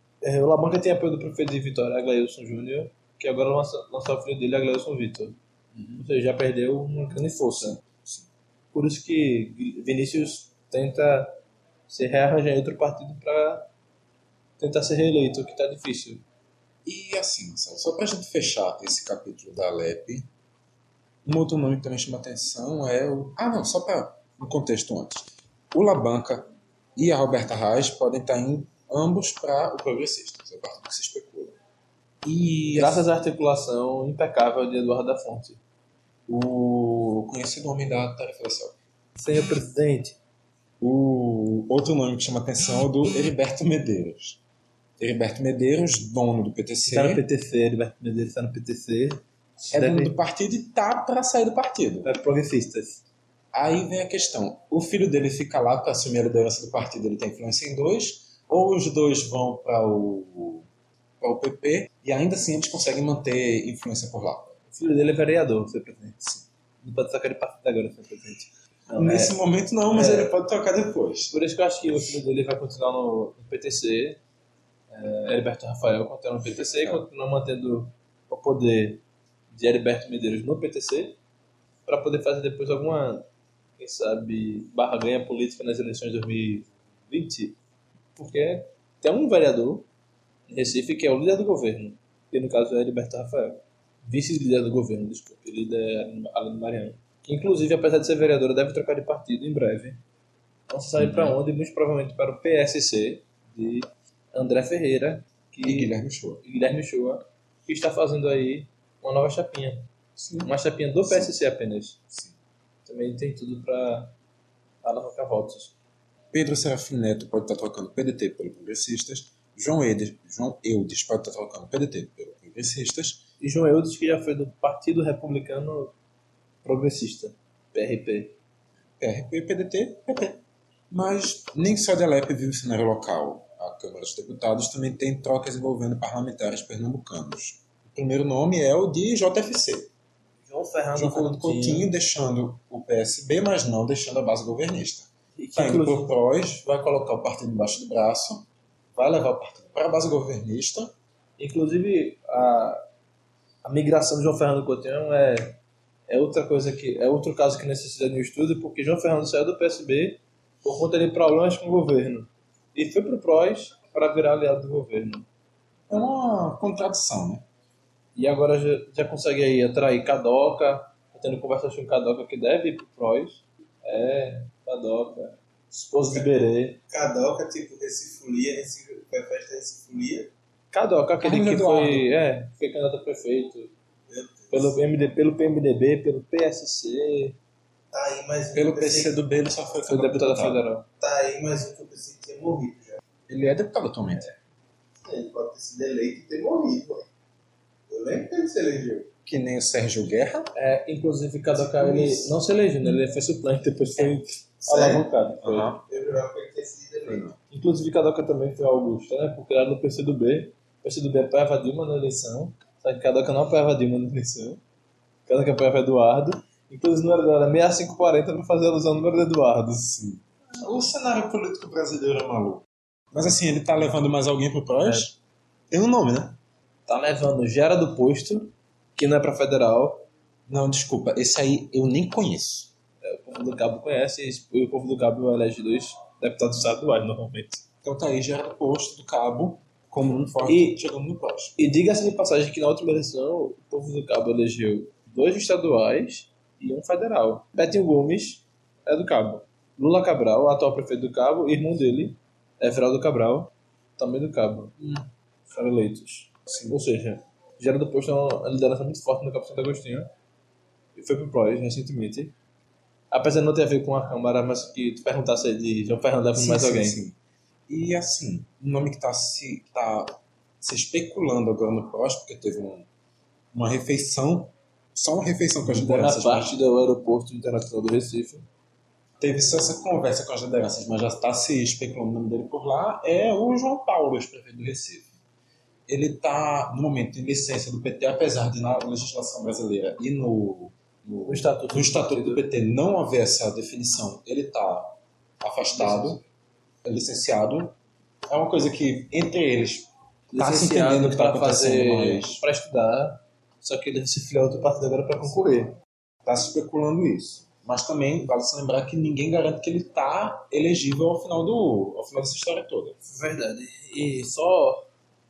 É, o Lamanca tem apoio do prefeito de Vitória, Aglailson Júnior, que agora lança- lançou o filho dele, Aglailson Vitor. Ou seja, já perdeu uma grande força. Por isso que Vi- Vinícius tenta se rearranjar em outro partido para tentar ser reeleito, o que está difícil. E assim, só- só para a gente fechar esse capítulo da Alep, um outro nome que também chama atenção é o. Ah, não, só para um contexto antes. O Labanca e a Roberta Reis podem estar indo ambos para o Progressistas, é o partido que se especula. E Graças à articulação impecável de Eduardo da Fonte. o conhecido homem da tarefa da selva. Senhor presidente, O outro nome que chama atenção é o do Heriberto Medeiros. Heriberto Medeiros, dono do PTC, está Tá no PTC, Heriberto Medeiros está tá no PTC. é dono Deve- do partido e tá para sair do partido. é progressistas. Aí vem a questão: o filho dele fica lá para assumir a liderança do partido, ele tem influência em dois, ou os dois vão para o, pra o PP e ainda assim eles conseguem manter influência por lá. O filho dele é vereador, senhor presidente. Não pode sacar ele partido agora, senhor presidente. Não, é- Nesse momento não, mas é. ele pode tocar depois. Por isso que eu acho que o filho dele vai continuar no, no PTC. É, Heriberto Rafael continua no PTC, É. continua mantendo o poder de Heriberto Medeiros no PTC, para poder fazer depois alguma, quem sabe, barganha política nas eleições de 2020. Porque tem um vereador em Recife que é o líder do governo, que no caso é Heriberto Rafael. Vice-líder do governo, desculpe, líder Aline Mariano. Que, inclusive, apesar de ser vereadora, deve trocar de partido em breve. Não se sabe para onde, muito provavelmente para o PSC de André Ferreira que, E Guilherme Show. e Guilherme Shoa, que está fazendo aí uma nova chapinha. Uma chapinha do PSC apenas. Sim. Também tem tudo para alavancar votos. Pedro Serafim Neto pode estar trocando PDT pelo Progressistas. João Eudes, João Eudes pode estar trocando PDT pelo Progressistas. E João Eudes, que já foi do Partido Republicano Progressista, PRP. PRP, PDT, PP. Mas nem só de Alep vive o cenário local. A Câmara dos Deputados também tem trocas envolvendo parlamentares pernambucanos. O primeiro nome é o de JFC. João Fernando João Fernando Coutinho deixando o PSB, mas não deixando a base governista. E que, Está indo Tá, inclusive, por prós, vai colocar o partido embaixo do braço, vai levar o partido para a base governista. Inclusive, a, a migração de João Fernando Coutinho é, é outra coisa que é outro caso que necessita de um estudo, porque João Fernando saiu do PSB por conta de problemas com o governo e foi pro PROS para virar aliado do governo. É uma contradição, né? E agora já, já consegue aí atrair Cadoca, tá tendo conversas com Cadoca que deve ir pro PROS. É, Cadoca, esposa de Berê. Cadoca, tipo, Recifolia, Recife, foi a festa Recifolia. Cadoca, aquele Carlinho que Eduardo. foi, é, foi candidato a prefeito pelo, MD, pelo PMDB, pelo PSC, Tá aí mais um. que Pelo eu pensei- PCdoB ele só foi Foi deputado deputada federal. Tá aí mais um que eu pensei que tinha morrido já. Ele é deputado atualmente. Ele pode ter sido eleito e ter morrido, ué. Eu lembro que ele se elegeu. Que nem o Sérgio Guerra. É, inclusive, Kadoka, ele Isso. não se elegeu, né? ele foi suplente, depois foi alavancado. foi. Eu jurava que ele tinha sido eleito. Inclusive, Kadoka também foi Augusta, né? Porque era do PCdoB. O PCdoB apoiava Dilma na eleição, só que Kadoka não é apoiava Dilma na eleição. é Kadoka apoiava Eduardo. Inclusive, o número dela era 6540 pra fazer alusão ao número do Eduardo. Sim. O cenário político brasileiro é maluco. Mas assim, ele tá levando mais alguém pro prós? Tem um nome, né? Tá levando Gera do Posto, que não é pra federal. Não, desculpa, esse aí eu nem conheço. É, O povo do Cabo conhece, e o povo do Cabo elege dois deputados estaduais, normalmente. Então tá aí, já era do posto do cabo, como um forte, E- chegando no prós. E diga-se de passagem que na última eleição o povo do Cabo elegeu dois estaduais e um federal. Betinho Gomes é do Cabo. Lula Cabral, atual prefeito do Cabo, irmão dele, Everaldo Cabral, também do Cabo. Hum. Foram eleitos. Ou seja, Geraldo Posto é uma liderança muito forte no Cabo Santo Agostinho. E foi pro PROS recentemente. Apesar de não ter a ver com a Câmara, mas que tu perguntasse aí de João Fernando é pra mais alguém. sim. E assim, um nome que está se, tá se especulando agora no PROS, porque teve um- uma refeição, só uma refeição com as lideranças, né? mas Bonaparte né? do Aeroporto Internacional do Recife. teve só essa conversa com as lideranças, mas já está se especulando o nome dele por lá, é o João Paulo, ex-prefeito do Recife. Ele está, no momento, em licença do PT, apesar de na legislação brasileira e no, no O estatuto no estatuto do PT não haver essa definição, ele está afastado, é licenciado. É uma coisa que entre eles tá se licenciado entendendo o que está pra acontecendo, fazer- mas pra estudar, só que ele se filiou a outro partido agora pra concorrer. está tá se especulando isso. Mas também vale se lembrar que ninguém garante que ele está elegível ao final do ao final dessa história toda. Verdade. E só